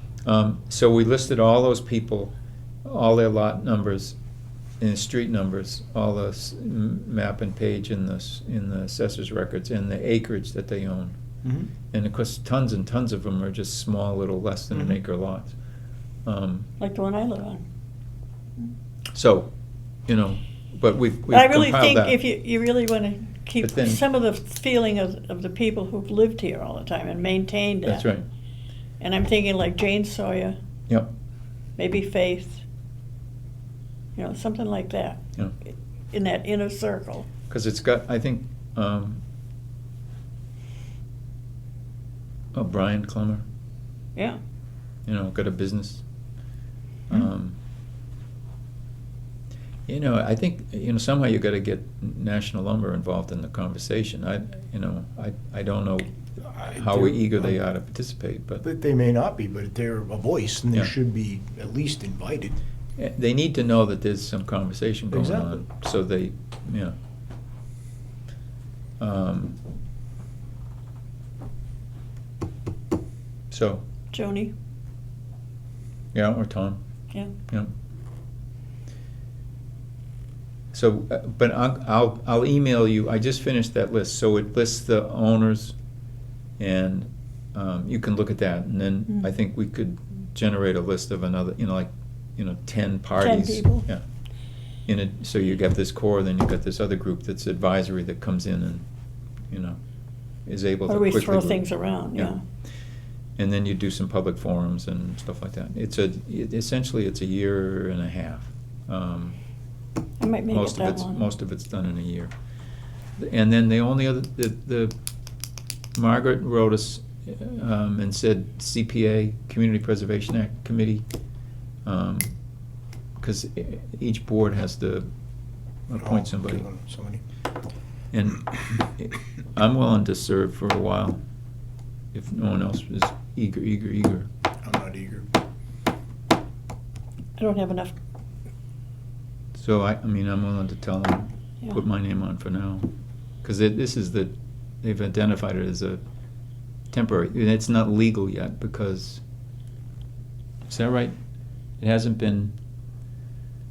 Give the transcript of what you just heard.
Um, so we listed all those people, all their lot numbers, and street numbers, all the s- m- map and page in the, s- in the assessor's records, and the acreage that they own. Mhm. And of course, tons and tons of them are just small, little less than an Mhm. acre lots. Um, like the one I live on. so, you know, but we've, we've But I really compiled think that. if you, you really want to keep But then- some of the feeling of, of the people who've lived here all the time and maintained that. That's right. And I'm thinking like Jane Sawyer, Yep. maybe Faith, you know, something like that. Yeah. In that inner circle. Because it's got, I think, um, oh, Brian Clemmer, Yeah. you know, got a business. Hmm. Um, you know, I think, you know, somehow you got to get National Lumber involved in the conversation. I, you know, I, I don't know I- how Mm-hmm. they're- eager they are to participate, but But they may not be, but they're a voice and Yeah. they should be at least invited. eh, they need to know that there's some conversation going on, Exactly. so they, yeah. Um, so, Joni, Yeah, or Tom, yeah. yeah. So, uh, but I'll, I'll, I'll email you, I just finished that list, so it lists the owners, and, um, you can look at that, and then I Mm. think we could generate a list of another, you know, like, you know, ten parties. people. Yeah. In it, so you got this core, then you've got this other group that's advisory that comes in and, you know, is able to Or quickly. we throw move. things around, Yeah. yeah. And then you do some public forums and stuff like that. It's a, it- essentially, it's a year and a half. Um, I might make it Most of that it's, long. most of it's done in a year. And then the only other, the, the, Margaret wrote us, um, and said CPA, Community Preservation Act Committee. um, Cause e- each board has to Oh, appoint somebody. Somebody. And I'm willing to serve for a while, if no one else is eager, eager, eager. I'm not eager. I don't have enough, So I, I mean, I'm willing to tell them, yeah. put my name on for now. Because this is the, they've identified it as a temporary, and it's not legal yet because, is that right? It hasn't been,